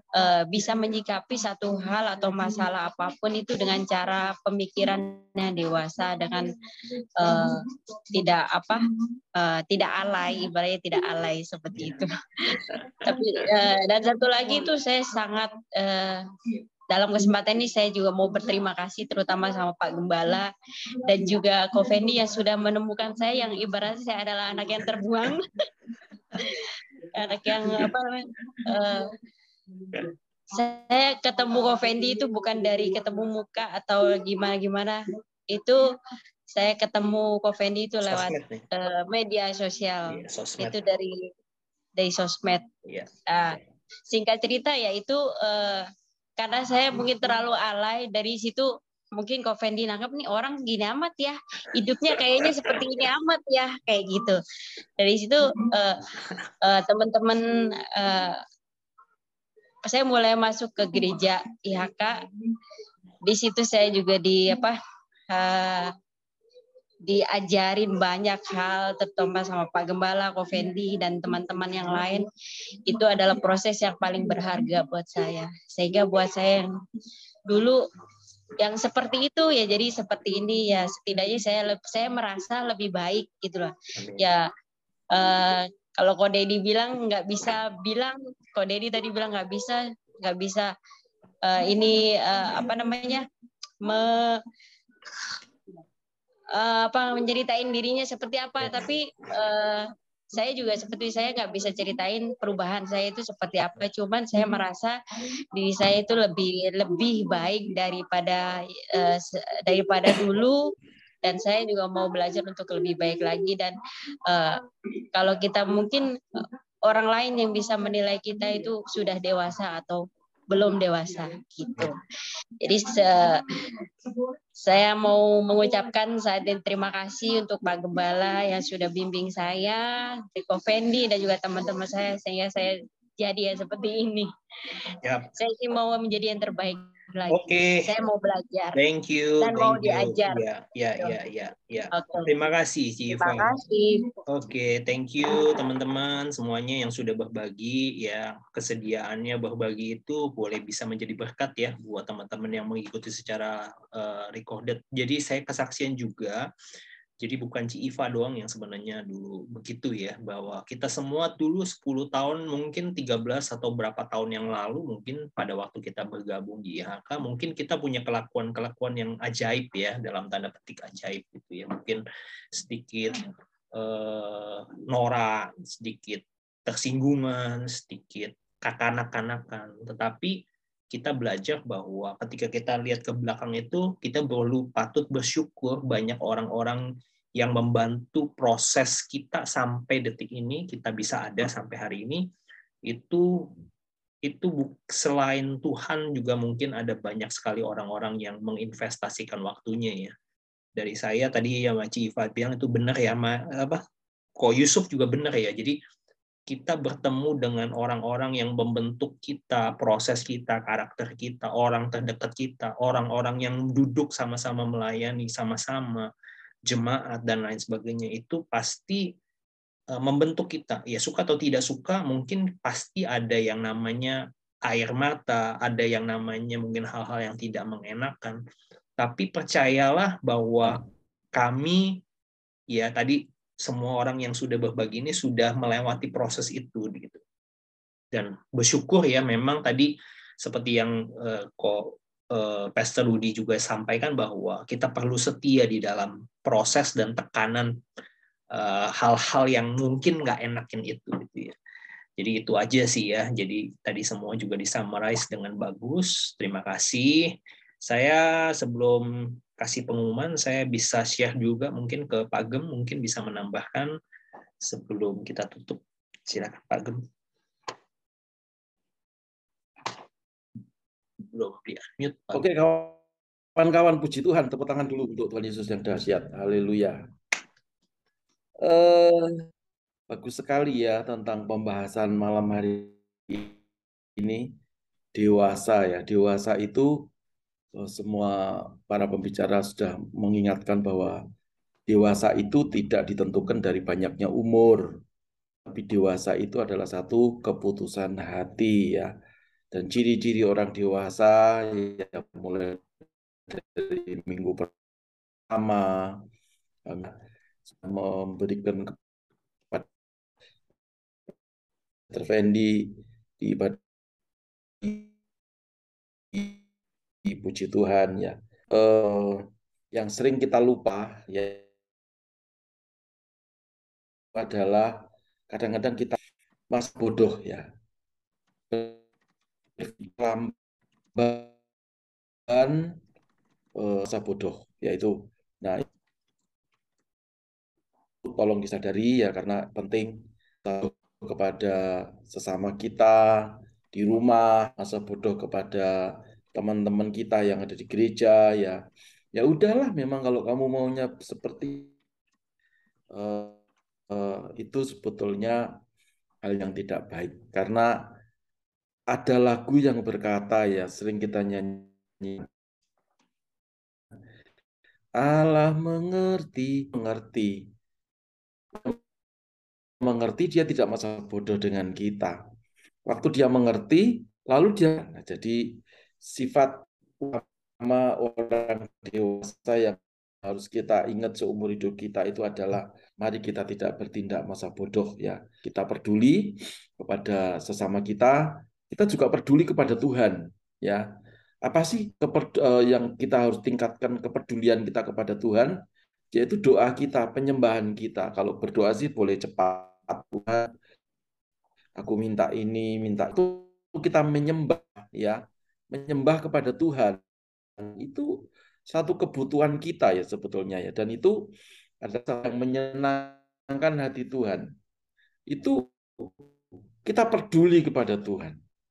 uh, bisa menyikapi satu hal atau masalah apa pun itu dengan cara pemikiran yang dewasa, dengan uh, tidak apa, uh, tidak alay, ibaratnya tidak alay seperti itu. Tapi uh, dan satu lagi itu saya sangat uh, dalam kesempatan ini saya juga mau berterima kasih terutama sama Pak Gembala dan juga Ko Fendi yang sudah menemukan saya yang ibaratnya saya adalah anak yang terbuang. Anak yang apa uh, saya ketemu Ko Fendi itu bukan dari ketemu muka atau gimana gimana itu saya ketemu Ko Fendi itu lewat uh, media sosial. Iya, itu dari dari sosmed. Yeah. uh, singkat cerita ya itu uh, karena saya mungkin terlalu alay dari situ mungkin kok Fendi nangkep nih orang gini amat ya. Hidupnya kayaknya seperti ini amat ya. Kayak gitu. Dari situ uh, uh, teman-teman uh, saya mulai masuk ke gereja IHK di situ saya juga di apa uh, diajarin banyak hal terutama sama Pak Gembala, Ko Fendi dan teman-teman yang lain itu adalah proses yang paling berharga buat saya. Sehingga buat saya yang dulu yang seperti itu ya jadi seperti ini ya setidaknya saya saya merasa lebih baik gitu loh. Ya uh, kalau Ko Dedi bilang nggak bisa bilang Ko Dedi tadi bilang nggak bisa nggak bisa uh, ini uh, apa namanya me uh, apa menceritain dirinya seperti apa. Tapi uh, saya juga seperti saya nggak bisa ceritain perubahan saya itu seperti apa. Cuman saya merasa diri saya itu lebih lebih baik daripada uh, daripada dulu. Dan saya juga mau belajar untuk lebih baik lagi. Dan uh, kalau kita mungkin orang lain yang bisa menilai kita itu sudah dewasa atau belum dewasa gitu. Jadi se saya mau mengucapkan saat ini terima kasih untuk Pak Gembala yang sudah bimbing saya, Riko Fendi dan juga teman-teman saya sehingga saya jadi ya seperti ini. Yep. Saya sih mau menjadi yang terbaik lagi. Oke. Okay. Saya mau belajar. Thank you. Dan Thank mau you. diajar. Ya, ya, ya, ya, ya. Okay. Terima kasih, Civa. Terima kasih. Oke, okay, thank you teman-teman semuanya yang sudah berbagi ya kesediaannya berbagi itu boleh bisa menjadi berkat ya buat teman-teman yang mengikuti secara uh, recorded. Jadi saya kesaksian juga jadi bukan Ci Iva doang yang sebenarnya dulu begitu ya, bahwa kita semua dulu 10 tahun, mungkin 13 atau berapa tahun yang lalu, mungkin pada waktu kita bergabung di IHK, mungkin kita punya kelakuan-kelakuan yang ajaib ya, dalam tanda petik ajaib gitu ya. Mungkin sedikit eh, norak, sedikit tersinggungan, sedikit kakanak-kanakan. Tetapi kita belajar bahwa ketika kita lihat ke belakang itu kita perlu patut bersyukur banyak orang-orang yang membantu proses kita sampai detik ini kita bisa ada sampai hari ini itu itu selain Tuhan juga mungkin ada banyak sekali orang-orang yang menginvestasikan waktunya ya. Dari saya tadi ya Maci Iva bilang itu benar ya, ma, apa? Ko Yusuf juga benar ya. Jadi kita bertemu dengan orang-orang yang membentuk kita, proses kita, karakter kita, orang terdekat kita, orang-orang yang duduk sama-sama melayani sama-sama, jemaat dan lain sebagainya itu pasti Eh, membentuk kita. Ya suka atau tidak suka, mungkin pasti ada yang namanya air mata, ada yang namanya mungkin hal-hal yang tidak mengenakan. Tapi percayalah bahwa kami, ya tadi semua orang yang sudah berbagi ini sudah melewati proses itu, gitu. Dan bersyukur ya, memang tadi seperti yang uh, kok uh, Pastor Rudi juga sampaikan bahwa kita perlu setia di dalam proses dan tekanan Eh, hal-hal yang mungkin nggak enakin itu gitu ya. Jadi itu aja sih ya. Jadi tadi semua juga disummarize dengan bagus. Terima kasih. Saya sebelum kasih pengumuman, saya bisa share juga mungkin ke Pak Gem, mungkin bisa menambahkan sebelum kita tutup. Silakan Pak Gem. Belum di unmute. Oke kawan-kawan, puji Tuhan. Tepuk tangan dulu untuk Tuhan Yesus yang dahsyat. Haleluya. Eh, bagus sekali ya tentang pembahasan malam hari ini dewasa ya. Dewasa itu semua para pembicara sudah mengingatkan bahwa dewasa itu tidak ditentukan dari banyaknya umur, tapi dewasa itu adalah satu keputusan hati ya. Dan ciri-ciri orang dewasa ya mulai dari minggu pertama memberikan kepada Terfendi di ibadah puji Tuhan ya. Eh, yang sering kita lupa ya adalah kadang-kadang kita mas bodoh ya. Lamban eh, masa bodoh yaitu nah tolong disadari ya karena penting kepada sesama kita di rumah, masa bodoh kepada teman-teman kita yang ada di gereja ya. Ya udahlah memang kalau kamu maunya seperti uh, uh, itu sebetulnya hal yang tidak baik karena ada lagu yang berkata ya sering kita nyanyi Allah mengerti mengerti mengerti dia tidak masa bodoh dengan kita. Waktu dia mengerti, lalu dia nah, jadi sifat utama orang dewasa yang harus kita ingat seumur hidup kita itu adalah mari kita tidak bertindak masa bodoh ya. Kita peduli kepada sesama kita, kita juga peduli kepada Tuhan ya. Apa sih eh, yang kita harus tingkatkan kepedulian kita kepada Tuhan? yaitu doa kita, penyembahan kita. Kalau berdoa sih boleh cepat, Tuhan, aku minta ini, minta itu kita menyembah ya, menyembah kepada Tuhan. Itu satu kebutuhan kita ya sebetulnya ya dan itu adalah yang menyenangkan hati Tuhan. Itu kita peduli kepada Tuhan.